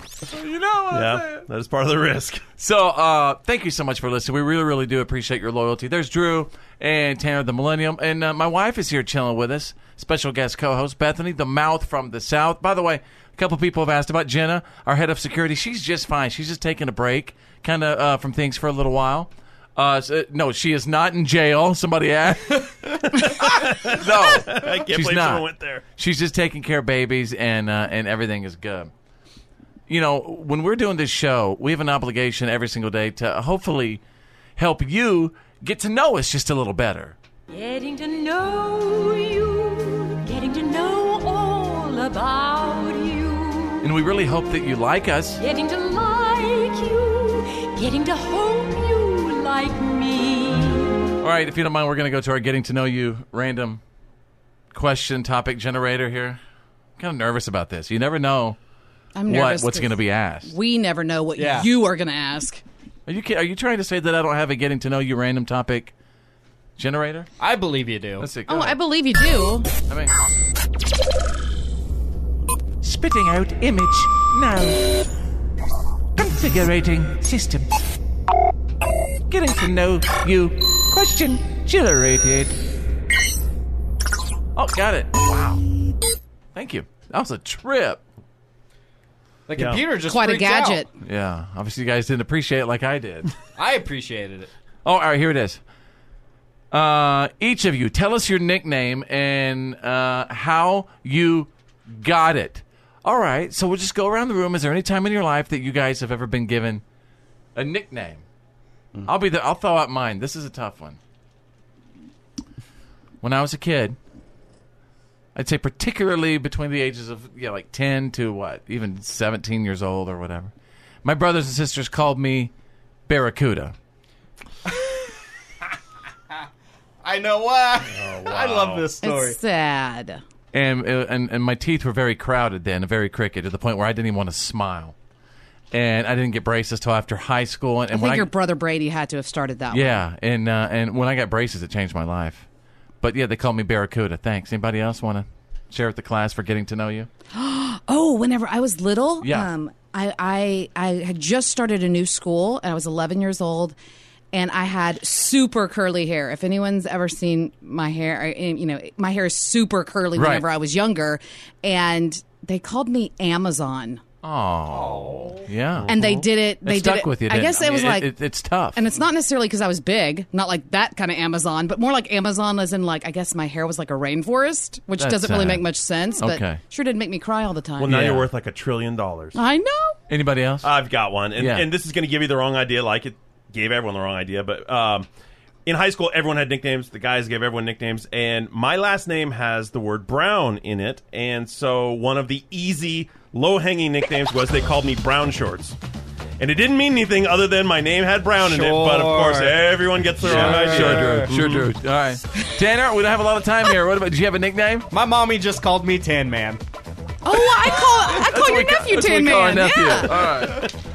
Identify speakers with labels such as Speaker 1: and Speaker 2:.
Speaker 1: you know what
Speaker 2: yeah,
Speaker 1: that is part of the risk.
Speaker 2: So, uh, thank you so much for listening. We really, really do appreciate your loyalty. There's Drew and Tanner the Millennium, and uh, my wife is here chilling with us. Special guest co-host Bethany, the mouth from the south. By the way, a couple people have asked about Jenna, our head of security. She's just fine. She's just taking a break, kind of uh, from things for a little while. Uh, so- no, she is not in jail. Somebody asked. no,
Speaker 1: I can't
Speaker 2: she's
Speaker 1: believe
Speaker 2: not.
Speaker 1: someone went there.
Speaker 2: She's just taking care of babies, and uh, and everything is good. You know, when we're doing this show, we have an obligation every single day to hopefully help you get to know us just a little better.
Speaker 3: Getting to know you, getting to know all about you,
Speaker 2: And we really hope that you like us.
Speaker 3: getting to like you, getting to hope you like me.
Speaker 2: All right, if you don't mind, we're going to go to our getting to know you random question topic generator here. I'm kind of nervous about this. You never know
Speaker 4: I'm
Speaker 2: what
Speaker 4: nervous
Speaker 2: what's
Speaker 4: 'cause-
Speaker 2: going to be asked.
Speaker 4: We never know what
Speaker 2: Yeah.
Speaker 4: you are going to ask.
Speaker 2: Are you ki- are you trying to say that I don't have a getting to know you random topic generator?
Speaker 5: I believe you do.
Speaker 2: That's it.
Speaker 4: Oh, I believe you do.
Speaker 2: I mean, Spitting out image now. Configurating system. Getting to know you. Question generated. Oh, got it. Wow. Thank you. That was a trip.
Speaker 5: The computer just
Speaker 4: quite a
Speaker 5: freaked out.
Speaker 4: gadget.
Speaker 2: Yeah. Obviously, you guys didn't appreciate it like I did.
Speaker 5: I appreciated it.
Speaker 2: Oh, all right, here it is. Uh, each of you, tell us your nickname and uh, how you got it. All right, so we'll just go around the room. Is there any time in your life that you guys have ever been given a nickname? I'll be there. I'll throw out mine. This is a tough one. When I was a kid, I'd say particularly between the ages of yeah, like ten to what, even seventeen years old or whatever. My brothers and sisters called me Barracuda.
Speaker 5: I know why. I love this story.
Speaker 4: It's sad.
Speaker 2: and uh, and and my teeth were very crowded then, very crooked to the point where I didn't even want to smile, and I didn't get braces till after high school. And,
Speaker 4: I
Speaker 2: and
Speaker 4: think
Speaker 2: when
Speaker 4: your brother Brady had to have started that
Speaker 2: I, yeah, and uh, and when I got braces, it changed my life. But yeah, they called me Barracuda. Thanks. Anybody else want to share with the class for getting to know you?
Speaker 4: one. Oh, whenever I was little,
Speaker 2: Yeah.
Speaker 4: um, I, I I had just started a new school and I was 11 years old. And I had super curly hair. If anyone's ever seen my hair, I, eh, you know, my hair is super curly
Speaker 2: Right.
Speaker 4: whenever I was younger. And they called me Amazon.
Speaker 2: Oh, yeah.
Speaker 4: And they did it- they did
Speaker 2: stuck
Speaker 4: it-
Speaker 2: with you.
Speaker 4: I
Speaker 2: didn't
Speaker 4: guess it was like-
Speaker 2: it- it's tough.
Speaker 4: And it's not necessarily because I was big, not like that kind of Amazon, but more like Amazon as in like I guess my hair was like a rainforest, which
Speaker 2: That's
Speaker 4: doesn't really
Speaker 2: sad.
Speaker 4: make much sense, but
Speaker 2: Okay.
Speaker 4: sure did make me cry all the time.
Speaker 1: Well, now you're worth like a trillion dollars.
Speaker 4: I know.
Speaker 2: Anybody else?
Speaker 1: I've got one, and,
Speaker 2: Yeah.
Speaker 1: and this is going to give you the wrong idea. Like it gave everyone the wrong idea, but um, in high school, everyone had nicknames. The guys gave everyone nicknames, and my last name has the word Brown in it, and so one of the easy, low-hanging nicknames was they called me Brown Shorts. And it didn't mean anything other than my name had brown in it, but of course
Speaker 2: Sure.
Speaker 1: everyone gets their own idea.
Speaker 2: Sure, Drew. Sure,
Speaker 1: Mhm.
Speaker 2: Drew. All right. Tanner, we don't have a lot of time here. What about? Do you have a nickname?
Speaker 5: My mommy just called me Tan Man.
Speaker 4: Oh, I call I
Speaker 2: That's
Speaker 4: call
Speaker 2: what
Speaker 4: your
Speaker 2: we ca-
Speaker 4: nephew
Speaker 2: that's what
Speaker 4: Tin
Speaker 2: we call our
Speaker 4: Man.
Speaker 2: nephew.
Speaker 4: Yeah.
Speaker 2: All right.